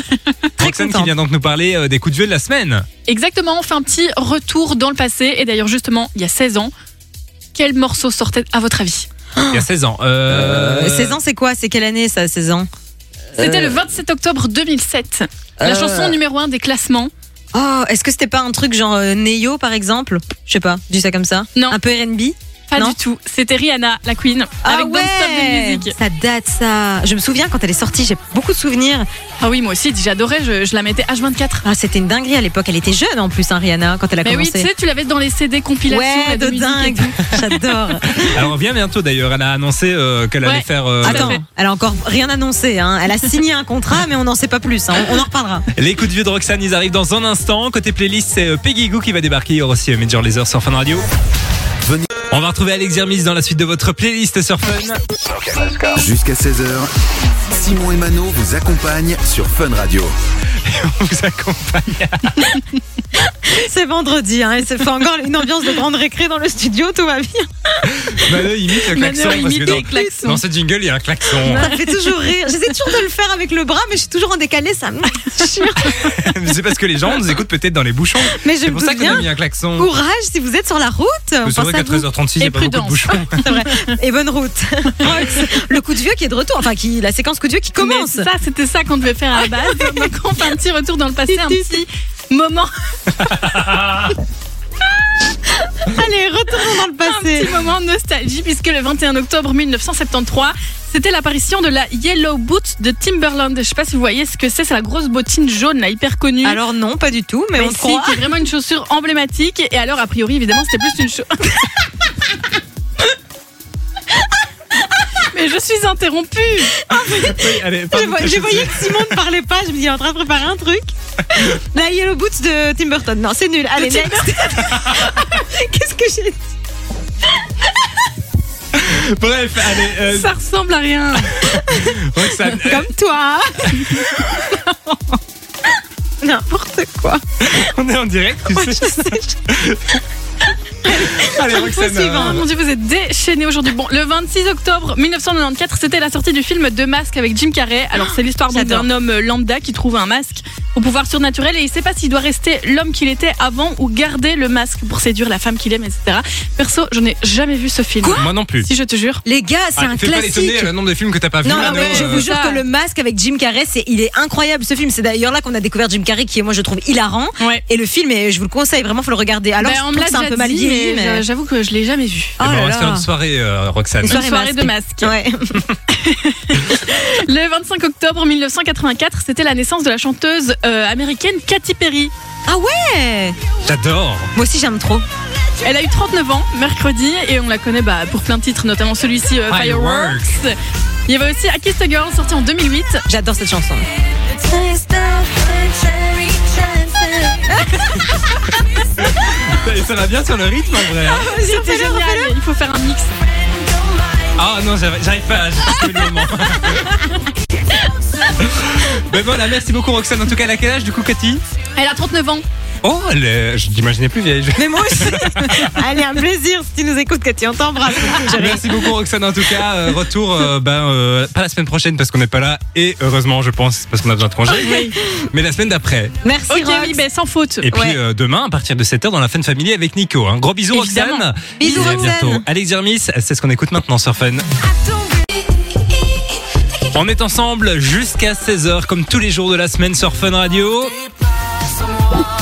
Roxane qui contente. vient donc nous parler euh, des coups de vieux de la semaine. Exactement, on fait un petit retour dans le passé et d'ailleurs justement il y a 16 ans, quel morceau sortait à votre avis Il y a 16 ans. Euh, Euh, 16 ans, c'est quoi C'est quelle année ça, 16 ans C'était le 27 octobre 2007, la chanson numéro 1 des classements. Oh, est-ce que c'était pas un truc genre euh, Neo par exemple Je sais pas, dis ça comme ça. Non. Un peu RB Pas Non. Ah du tout, c'était Rihanna, la Queen, avec Don't Stop the Music. Ça date ça. Je me souviens quand elle est sortie, j'ai beaucoup de souvenirs. Ah oui moi aussi j'adorais, je, je la mettais H24. Ah, c'était une dinguerie à l'époque. Elle était jeune en plus, hein, Rihanna, quand elle a Mais Ben oui, tu commencé. sais, tu l'avais dans les CD compilations ouais, là, de musique et dingue. tout. J'adore. Alors, vient bientôt d'ailleurs. Elle a annoncé euh, qu'elle Ouais. allait faire euh, Attends, fait. elle a encore rien annoncé. Hein. Elle a signé un contrat, mais on n'en sait pas plus. hein. On, on en reparlera. Les coups de vieux de Roxane, ils arrivent dans un instant. Côté playlist, c'est euh, Peggy Goo qui va débarquer. Il y aura aussi euh, Major Laser sur Fun Radio. Venez. On va retrouver Alex Hermis dans la suite de votre playlist sur Fun. Jusqu'à 16h, Simon et Mano vous accompagnent sur Fun Radio. On vous accompagne. C'est vendredi. Hein, et c'est fait encore une ambiance de grande récré dans le studio. Tout va bien. Mano imite le Mano klaxon. parce que imitait dans, le klaxon. dans ce jingle, il y a un klaxon. Ça me fait toujours rire. J'essaie toujours de le faire avec le bras, mais je suis toujours en décalé. Ça me chire. C'est parce que les gens nous écoutent peut-être dans les bouchons. Mais je C'est me pour ça doute qu'on a bien. mis un klaxon. Courage si vous êtes sur la route. On C'est pense vrai qu'à à vous. 13h36, il n'y a Et pas beaucoup de prudence. bouchons. C'est vrai. Et bonne route. le coup de vieux qui est de retour. Enfin, qui, la séquence coup de vieux qui Mais commence. ça, c'était ça qu'on devait faire à la base. Donc on fait un petit retour dans le passé, un petit moment. Allez, retournons dans le Un petit passé. moment de nostalgie puisque le 21 octobre 1973, c'était l'apparition de la Yellow Boot de Timberland. Je sais pas si vous voyez ce que c'est, c'est la grosse bottine jaune, là, hyper connue. Alors non, pas du tout, mais, Mais on te si, croit. qui est vraiment une chaussure emblématique. Et alors, a priori, évidemment, c'était plus une chaussure. Mais je suis interrompue. Allez, Je, vois- je voyais que Simon ne parlait pas, je me dis il est en train de préparer un truc. La Yellow Boots de Tim Burton. Non, c'est nul. Allez, next. Qu'est-ce que j'ai dit Bref, allez, euh, Ça ressemble à rien. Roxane, euh, Comme toi. N'importe quoi. on est en direct, tu Je sais. sais, je- Allez, Info Roxane. suivante. euh, Oh, Mon dieu, vous êtes déchaînés aujourd'hui. Bon, le 26 octobre 1994, c'était la sortie du film Deux masques avec Jim Carrey. Alors, c'est l'histoire donc J'adore. d'un homme lambda qui trouve un masque au pouvoir surnaturel et il sait pas s'il doit rester l'homme qu'il était avant ou garder le masque pour séduire la femme qu'il aime, etc. Perso, je n'ai jamais vu ce film. Moi non plus. si je te jure. Les gars, c'est Ah, un fais pas l'étonner classique. le nombre de films que t'as pas vu. Non, là, non, mais non, je euh, vous jure ça. que le masque avec Jim Carrey, c'est, il est incroyable ce film. C'est d'ailleurs là qu'on a découvert Jim Carrey, qui est, moi, je le trouve hilarant. Ouais. Et le film, est- je vous le conseille vraiment, faut le regarder. Alors, Ben, je on trouve me que l'a c'est un déjà peu mal dit, dit, mais. mais je- j'avoue que je l'ai jamais vu. Oh eh ben, on là va se faire là. une soirée, euh, Roxane. Une soirée soirée de masque. masque. Ouais. Le 25 octobre 1984, c'était la naissance de la chanteuse euh, américaine Katy Perry. Ah ouais J'adore. Moi aussi, j'aime trop. Elle a eu 39 ans mercredi et on la connaît bah, pour plein de titres, notamment celui-ci euh, Fireworks. Fireworks. Il y avait aussi I Kissed a Girl sorti en 2008. J'adore cette chanson. Et ça va bien sur le rythme en vrai. hein. C'était refais-le, génial. Il faut faire un mix. Ah non, j'arrive j'arrive pas, j'ai le moment. Mais voilà, merci beaucoup Roxane. En tout cas, elle a quel âge du coup, Cathy Elle a 39 ans. Oh, elle est- je l'imaginais plus vieille. Mais moi aussi. Allez, un plaisir si tu nous écoutes, Cathy. On t'embrasse. Merci beaucoup Roxane en tout cas. Euh, retour, euh, ben, euh, pas la semaine prochaine parce qu'on n'est pas là et heureusement je pense parce qu'on a besoin de congé. Mais la semaine d'après. Merci, Ok, Rox. oui, mais sans faute. Et puis Ouais. euh, demain à partir de 7h dans la fin de famille avec Nico. Un Gros bisous Évidemment. Roxane. Bisous, Et à Roxane. bientôt. Alex Jermis, c'est ce qu'on écoute maintenant sur Fun. On est ensemble jusqu'à 16h comme tous les jours de la semaine sur Fun Radio.